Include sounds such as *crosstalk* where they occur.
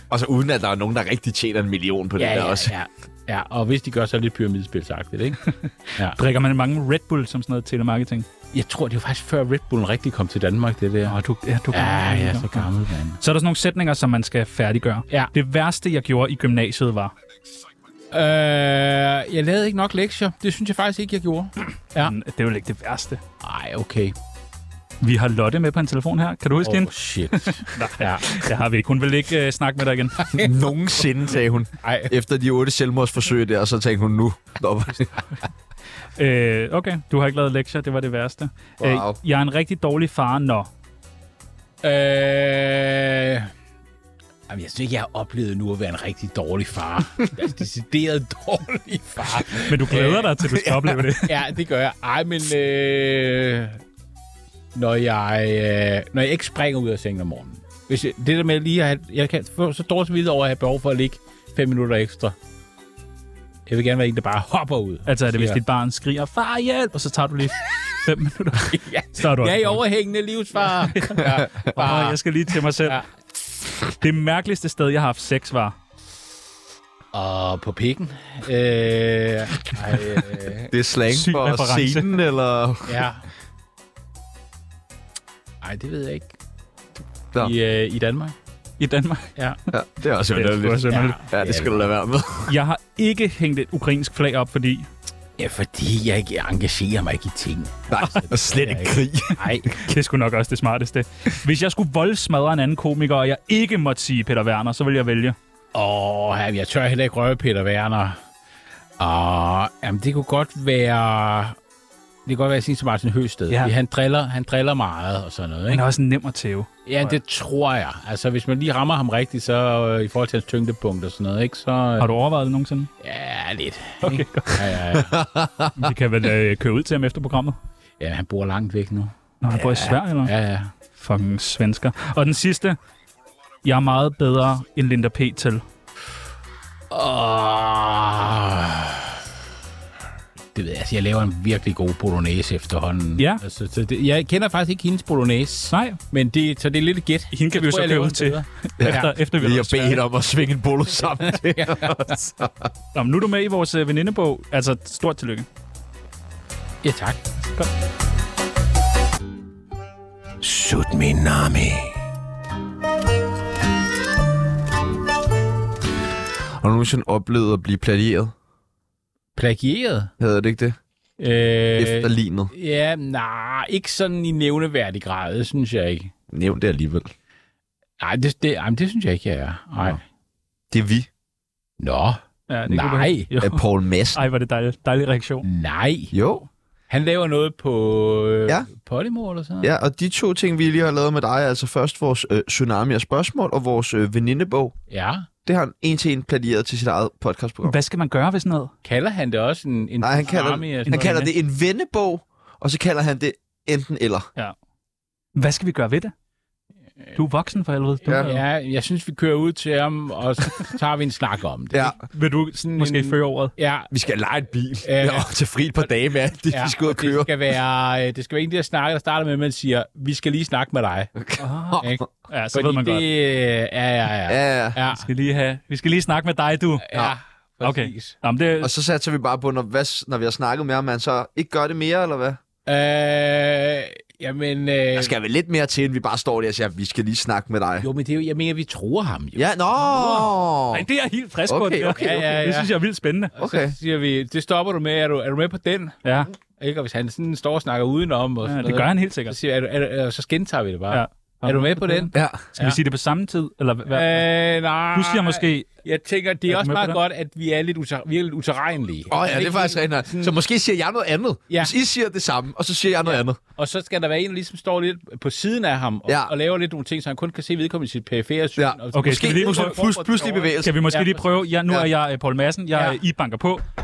Og så uden, at der er nogen, der rigtig tjener en million på det ja, der ja, også. ja, ja. Og hvis de gør, så er det lidt pyramidespilsagtigt, ikke? Drikker man mange Red Bull som sådan noget telemarketing? Jeg tror, det var faktisk før Red Bullen rigtig kom til Danmark, det der. Nå, du, ja, du kan- Ja, ja, så gammel, mand. Så er der sådan nogle sætninger, som man skal færdiggøre. Ja. Det værste, jeg gjorde i gymnasiet, var... Øh, jeg lavede ikke nok lektier. Det synes jeg faktisk ikke, jeg gjorde. Ja. Mm, Det er jo ikke det værste. Ej, okay. Vi har Lotte med på en telefon her. Kan du huske oh. Oh, hende? shit. Ja, *laughs* det har vi ikke. Hun vil ikke øh, snakke *laughs* med dig igen. *laughs* Nogensinde, sagde hun. Ej. Efter de otte selvmordsforsøg der, så tænkte hun nu. *laughs* Nå, øh, okay, du har ikke lavet lektier. Det var det værste. Øh, Wow. jeg er en rigtig dårlig far, når... Øh... Jamen, jeg synes ikke, jeg har oplevet nu at være en rigtig dårlig far. Altså, decideret dårlig far. Men du glæder dig til, du skal opleve det. Øh. *laughs* Ja, det gør jeg. Ej, men... Øh... Når jeg, øh... når jeg ikke springer ud af sengen om morgenen. Hvis jeg, det der med lige at have, Jeg kan få så dårligt videre over, at jeg har behov for at ligge fem minutter ekstra. Jeg vil gerne være en, der bare hopper ud. Altså, er det, hvis Siger- dit barn skriger, far hjælp, og så tager du lige fem minutter. Ja. Så er du Jeg er i også- overhængende livsfare. *laughs* ja, Åh, bare. jeg skal lige til mig selv. Ja. Det mærkeligste sted, jeg har haft sex, var... Og på pikken. Øh, ej, øh, det er slang Syg for reference. scenen, eller... ja. Ej, det ved jeg ikke. Nå. I, øh, I Danmark? I Danmark. Ja. Ja, det er også Det er sgu også underligt. underligt. Ja, det skal du lade være med. Jeg har ikke hængt et ukrainsk flag op, fordi... Ja, fordi jeg ikke engagerer mig ikke i ting. Nej, og slet ikke krig. Nej. Det er sgu nok også det smarteste. Hvis jeg skulle voldsmadre en anden komiker, og jeg ikke måtte sige Peter Werner, så ville jeg vælge. Åh, jamen, jeg tør heller ikke røre Peter Werner. Og, jamen, det kunne godt være... Det kan godt være, at jeg siger til Martin Høsted. Ja. Ja. Han, driller, han driller meget og sådan noget. Ikke? Han er også nem at tæve. Ja, det tror jeg. Altså, hvis man lige rammer ham rigtigt, så øh, i forhold til hans tyngdepunkt og sådan noget, ikke? Så, Har øh, du overvejet det nogensinde? ja, lidt. Okay, ja, ja, ja. Vi kan vel øh, køre ud til ham efter programmet. ja, han bor langt væk nu. Nå, han bor i Sverige, eller? Ja, ja. Fucking svensker. Og den sidste. Jeg er meget bedre end Linda P. til. Åh. Det ved jeg, altså, jeg laver en virkelig god bolognese efterhånden. Ja. Altså, så det, jeg kender faktisk ikke hendes bolognese, Nej, men det, så det er lidt et gæt. hende kan vi jo Jeg tror, så jeg køre laver ud en til. bedre. Efter, efter vi har Lige at været i bede Sverige. hende om at svinge en bolo sammen. Nå, men nu er du med i vores øh, venindebog. Altså, stort tillykke. Ja, tak. Sut min nami. *laughs* Har du nogensinde oplevet at blive plagieret? Plagieret? Havde det ikke det? Øh, Efterlignet. Ja, nej, ikke sådan i nævneværdig grad, det synes jeg ikke. Nævn det alligevel. Nej, det, det, jamen, det synes jeg ikke, jeg er. Nej. Det er vi Nå, Ja, Nej. kunne du- Jo. af Paul Madsen. Ej, var det dejlig, dejlig reaktion. nej. Jo, Han laver noget på øh, Ja. ja. Podimo eller sådan noget. ja, og de to ting, vi lige har lavet med dig, er altså først vores øh, Tsunami af spørgsmål og vores øh, venindebog. ja. Det har han en til en plagieret til sit eget podcastprogram. Hvad skal man gøre ved sådan noget? Kalder han det også en, en Nej, han kalder- tsunami af Han sådan noget? kalder det en vennebog, og så kalder han det enten eller. Hvad skal vi gøre ved det? Du er voksen for helvede. Du, Ja. Øh, Ja, jeg synes, vi kører ud til ham, og så tager vi en snak om det. Ja, Vil du Sådan måske en- føre ordet? Ja, vi skal lege en bil Ja. ja. og tage fri et par dage med alt det, ja, *laughs* vi skal ud og og køre. Det skal være, øh, det skal være en af de der snakke, der starter med, at man siger, vi skal lige snakke med dig. Ah, *laughs* Ikke? ja, så ved man det, godt. øh, Ja, ja, ja. Ja, ja. ja, Vi skal lige, have, vi skal lige snakke med dig, du. ja Okay. præcis. Nå, men det, Og så satser vi bare på, når, hvad, når vi har snakket med ham, man så ikke gør det mere, eller hvad? Øh, jamen, Der øh, skal vel lidt mere til, end vi bare står der og siger, vi skal lige snakke med dig. jo, men det er jo, jeg mener, vi tror ham jo. Ja, nå! Ej, det er jeg helt frisk på. Okay, det der. okay, okay. Ja, ja, Det ja. synes jeg er vildt spændende. Og okay. Så siger vi, det stopper du med, er du, er du med på den? Ja, Ikke? Og hvis han sådan står og snakker udenom, og sådan ja det noget, gør han helt Så, sikkert. siger, vi, er du, er du, er du, så gentager vi det bare. Ja. Ja. Er du med på den? Ja. Skal vi sige det på samme tid? Eller hvad? Øh, nej. du siger måske... Jeg tænker, det er, Er du også med på meget det? godt, at vi er lidt, uter- vi er lidt uterrenlige. Åh oh, ja, det er faktisk rent nok. Så måske siger jeg noget andet. Ja. Hvis I siger det samme, og så siger jeg noget andet. Og så skal der være en, der ligesom står lidt på siden af ham og, Ja. ja. og laver lidt nogle ting, så han kun kan se vedkommende i sit perifære syn. Ja. Og Okay, Måske skal vi lige plus, prøve- plus, pludselig bevægelse. Skal vi måske Ja, lige prøve? Ja, nu Ja. er jeg øh, Poul Madsen. Jeg, Ja. ja. I banker på.